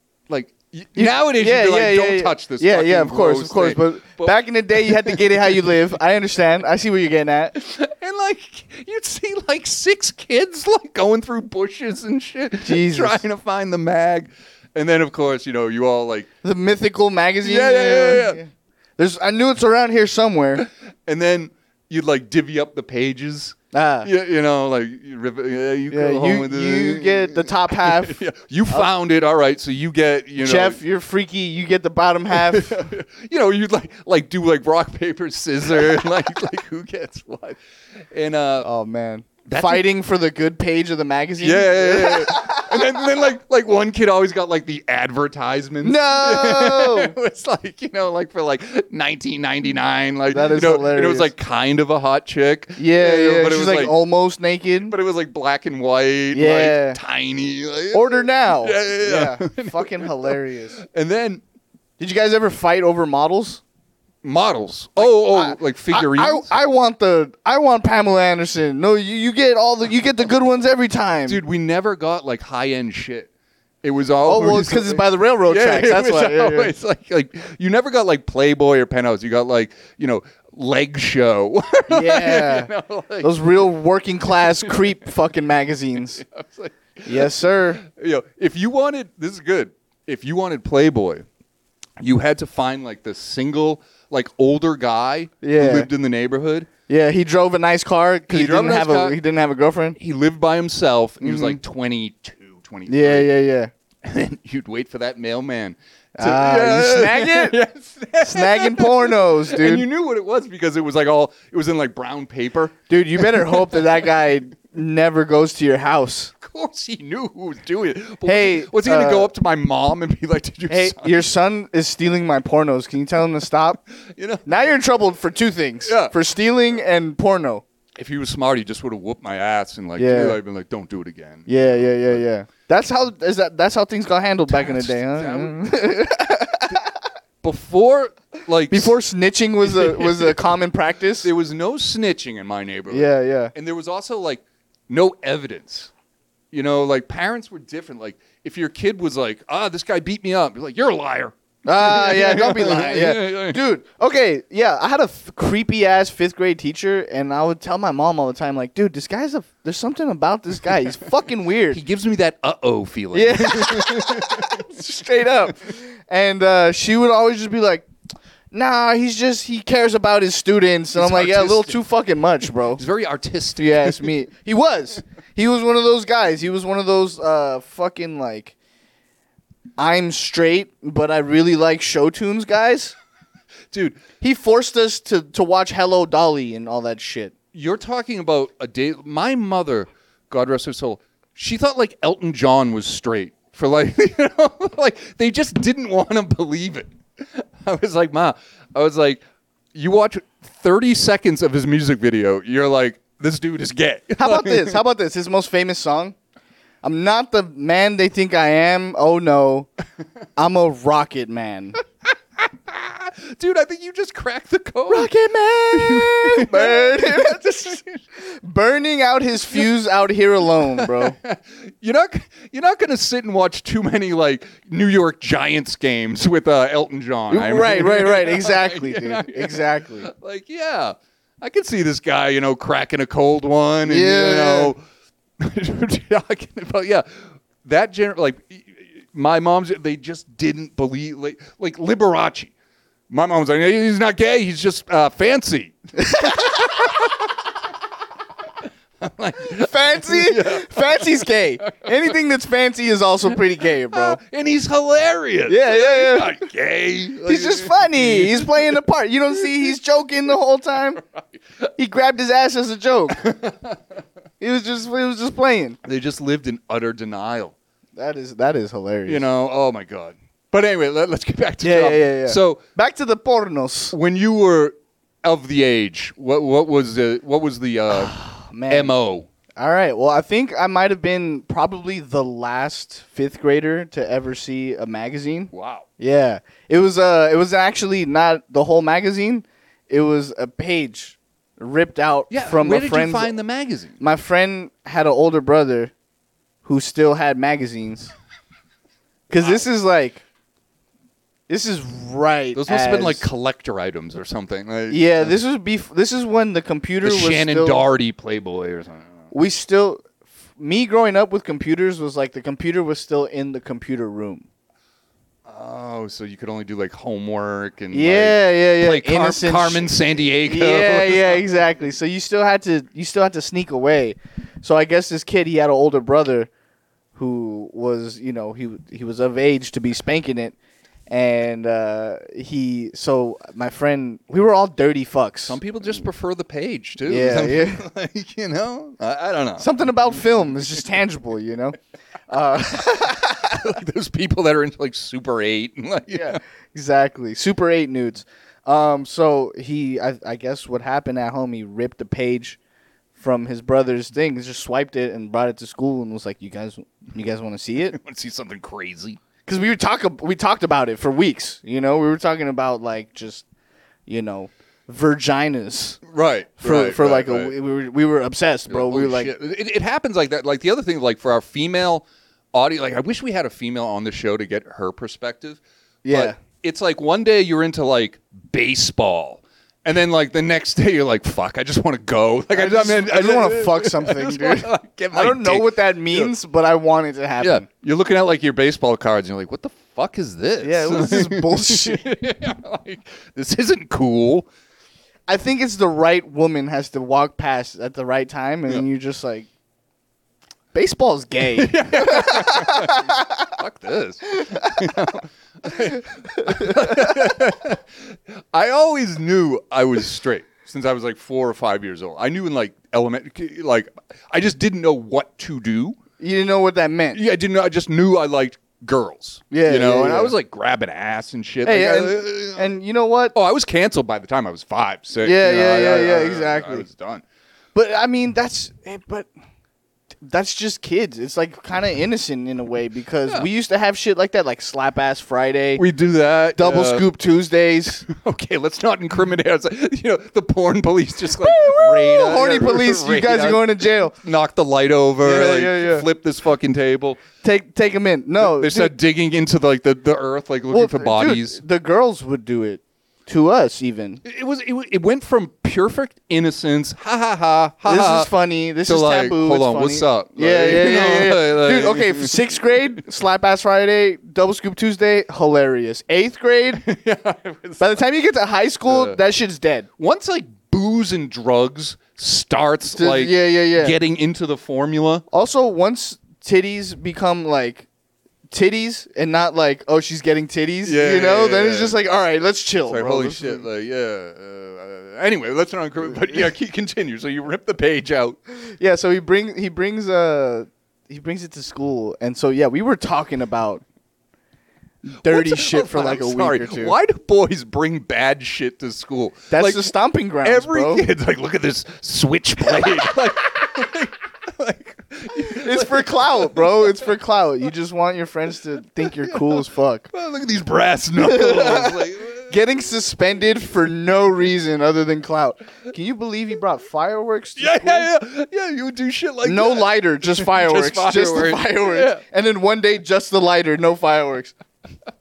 like. y- Nowadays, you'd be like, don't touch this. Yeah, yeah, fucking of course, gross of course. thing." But, back in the day, you had to get it how you live. I understand. I see where you're getting at. And like you'd see like six kids like going through bushes and shit, Jesus. trying to find the mag. And then of course you know you all like, The mythical magazine. Yeah, yeah, yeah, yeah, yeah. There's. I knew it's around here somewhere. and then you'd like divvy up the pages. Ah, yeah, You, you know, like you, rip, yeah, you go home you, with you get the top half. yeah, you found it. All right, so you get you know Jeff, you're freaky. You get the bottom half. you know you'd like like do like rock paper scissors like like who gets what, and uh oh man, That's a- fighting for the good page of the magazine. Yeah, yeah, yeah, yeah. and then, then like like one kid always got like the advertisements. No! it was like you know like for like 1999. Like That is you know, And it was hilarious. like kind of a hot chick. yeah, yeah. But it She's was like, like, almost naked. but it was like black and white. Yeah. like, tiny. Like, Order now. Yeah, yeah, yeah. Fucking hilarious. and then Did you guys ever fight over models? models. oh, oh, I- like figurines. I, I, I want the I want Pamela Anderson. No, you, you get all the you get the good ones every time. Dude, we never got like high end shit. It was all. oh well, it's because it's by the railroad tracks. it That's was why. Yeah, yeah. always like like you never got like Playboy or Penthouse. You got like you know leg show. Yeah. You know, like- Those real working class creep fucking magazines. I was like, Yes, sir. you know, if you wanted this is good. If you wanted Playboy, you had to find like the single like older guy Yeah. who lived in the neighborhood. Yeah, he drove a nice car because He he, drove didn't a nice have a car. he didn't have a girlfriend. He lived by himself and he was like 22, 23. Mm-hmm. Yeah, yeah, yeah. And then you'd wait for that mailman. to- Ah, you snagged it? Yeah, snag- Snagging pornos, And you dude. knew what it was because it was like all it was in like brown paper. Dude, you better hope that that guy never goes to your house. Of course, he knew who was doing it. But Hey, was he, going to uh, go up to my mom and be like, "Did you?" Hey, your son is stealing my pornos. Can you tell him to stop? you know, Now you're in trouble for two things: Yeah. for stealing and porno. if he was smart, he just would have whooped my ass and like, Yeah. dude, I've been like, "Don't do it again." Yeah, yeah, yeah, yeah. That's how is that? That's how things got handled back in the day, huh? Before, like, Before snitching was a was a common practice. there was no snitching in my neighborhood. Yeah, yeah. and there was also like no evidence. You know, like parents were different. Like, if your kid was like, "Ah, this guy beat me up," you're like, "You're a liar." Ah, yeah, don't be lying. Yeah, yeah. Yeah. Dude, okay, yeah, I had a f- creepy ass fifth grade teacher, and I would tell my mom all the time, like, dude, this guy's a, there's something about this guy. He's fucking He weird. gives me that "uh oh" feeling. Yeah. Straight up. And uh, she would always just be like, nah, he's just, he cares about his students. And He's I'm like, yeah, a little artistic. too fucking much, bro. it's very artistic. If you ask me, he was. He was one of those guys. He was one of those uh, fucking like, I'm straight, but I really like show tunes guys. dude. He forced us to to watch Hello Dolly and all that shit. you're talking about a day. My mother, God rest her soul, she thought like Elton John was straight for like, you know, like they just didn't want to believe it. I was like, Ma, I was like, you watch 30 seconds of his music video, you're like, this dude is gay. How about this? How about this? His most famous song. I'm not the man they think I am. Oh no, I'm a rocket man. dude, I think you just cracked the code. Rocket Man, burn him. burning out his fuse out here alone, bro. You're not you're not gonna sit and watch too many like New York Giants games with uh, Elton John. I right, mean, right, right. you know, Exactly, you dude. know, Exactly. Like, yeah, I can see this guy, you know, cracking a cold one, and Yeah. you know, talking about yeah, that gener like my mom's they just didn't believe like like Liberace. My mom was like, he's not gay, he's just uh, fancy. Fancy, fancy's gay. Anything that's fancy is also pretty gay, bro. and he's hilarious. Yeah, yeah, yeah. He's not gay. He's just funny. He's playing the part. You don't see he's joking the whole time. He grabbed his ass as a joke. He was just he was just playing. They just lived in utter denial. That is that is hilarious. You know, oh my god. But anyway, let, us get back to Yeah, job. yeah, yeah, yeah. So Back to the pornos. when you were of the age, what what was the what was the uh, Man. mo? All right. Well, I think I might have been probably the last fifth grader to ever see a magazine. Wow. Yeah, it was. Uh, it was actually not the whole magazine. It was a page ripped out Yeah. from where a did friend's. you find the magazine? My friend had an older brother who still had magazines. Because this is like, this is right. Those must have been like as- collector items or something. Like, uh, yeah, this was bef- This is when the computer the was Shannon still. Doherty Playboy or something. we still f- me growing up with computers was like the computer was still in the computer room. Oh, so you could only do like homework and yeah, yeah, yeah. like, play Car- Innocent Carmen San sh- Diego. Yeah, yeah, exactly. So you still had to you still had to sneak away. So I guess this kid he had an older brother who was, you know, he he was of age to be spanking it and uh he so my friend we were all dirty fucks. Some people just prefer the page too. Yeah, Some- yeah. like, you know, I, I don't know. Something about film is just tangible, you know. Uh, like those people that are into like Super Eight. And like, yeah, exactly. Super eight nudes. Um, so he, I, I guess, what happened at home? He ripped a page from his brother's thing, just swiped it, and brought it to school, and was like, "You guys, you guys want to see it?" want to see something crazy? Because we were talking, we talked about it for weeks. You know, we were talking about like just, you know, virginas Right. for for like a we were we were obsessed, bro. we were like, it, it happens like that. Like the other thing, like for our female audio, like I wish we had a female on the show to get her perspective. Yeah. But it's like one day you're into like baseball. And then, like the next day, you're like, "Fuck! I just want to go. Like, I just, I just want to fuck something, just dude. wanna, like, get my I don't know dick- what that means, but I want it to happen. Yeah, you're looking at like your baseball cards, and you're like, "What the fuck is this? Yeah, this is bullshit. like, this isn't cool." I think it's the right woman has to walk past at the right time, and then Yeah. you're just like, baseball's gay. Fuck this. I always knew I was straight since I was like four or five years old. I knew in like elementary, like I just didn't know what to do. you didn't know what that meant. Yeah, I didn't. know I just knew I liked girls. Yeah, you know, yeah, and yeah. I was like grabbing ass and shit. Hey, like, and, I- and you know what? oh, I was canceled by the time I was five, six. Yeah, you know, yeah, I- yeah, I- yeah, I- exactly. I was done. But I mean, that's eh, but that's just kids. It's like kind of innocent in a way because we used to have shit like that, like slap ass Friday, We do that. double uh, scoop Tuesdays. Okay, let's not incriminate us. You know, the porn police just like raid us. Horny police, you raid guys are us. going to jail. knock the light over, Yeah, like, yeah, yeah. flip this fucking table. Take take them in. No, They dude, start digging into like the, the earth, like looking well, for dude, bodies. the girls would do it to us, even. It was it, wa- it went from perfect innocence, ha ha ha ha. this ha, is funny. This to, is like, taboo. hold it's on, funny. what's up? Yeah, Like, yeah, you yeah, know, yeah. like- Dude, okay, for sixth grade, slap ass Friday, double scoop Tuesday, hilarious. Eighth grade, by the time you get to high school, Uh, that shit's dead. Once like booze and drugs starts Dude, like yeah, yeah, yeah. getting into the formula. Also, once titties become like titties and not like, oh, she's getting titties, Yeah, you know, yeah, then it's yeah. just like, all right, let's chill. It's like bro. holy This is- shit, like yeah. Uh, uh, anyway, let's not incriminate. But yeah, keep, continue. So you rip the page out. Yeah, so he bring he brings uh he brings it to school, and so yeah, we were talking about dirty What's- shit for I'm like a sorry. week or two. Why do boys bring bad shit to school? That's like, the stomping grounds, every bro. kid's like, look at this switchblade. like, It's for clout, bro. It's for clout. You just want your friends to think you're cool as fuck. "Well, look at these brass knuckles. Like, getting suspended for no reason other than clout. Can you believe he brought fireworks? To Yeah, school? yeah, yeah, yeah. You would do shit like no that. lighter, just fireworks. just, the fireworks. fireworks. Yeah. And then one day, just the lighter, no fireworks.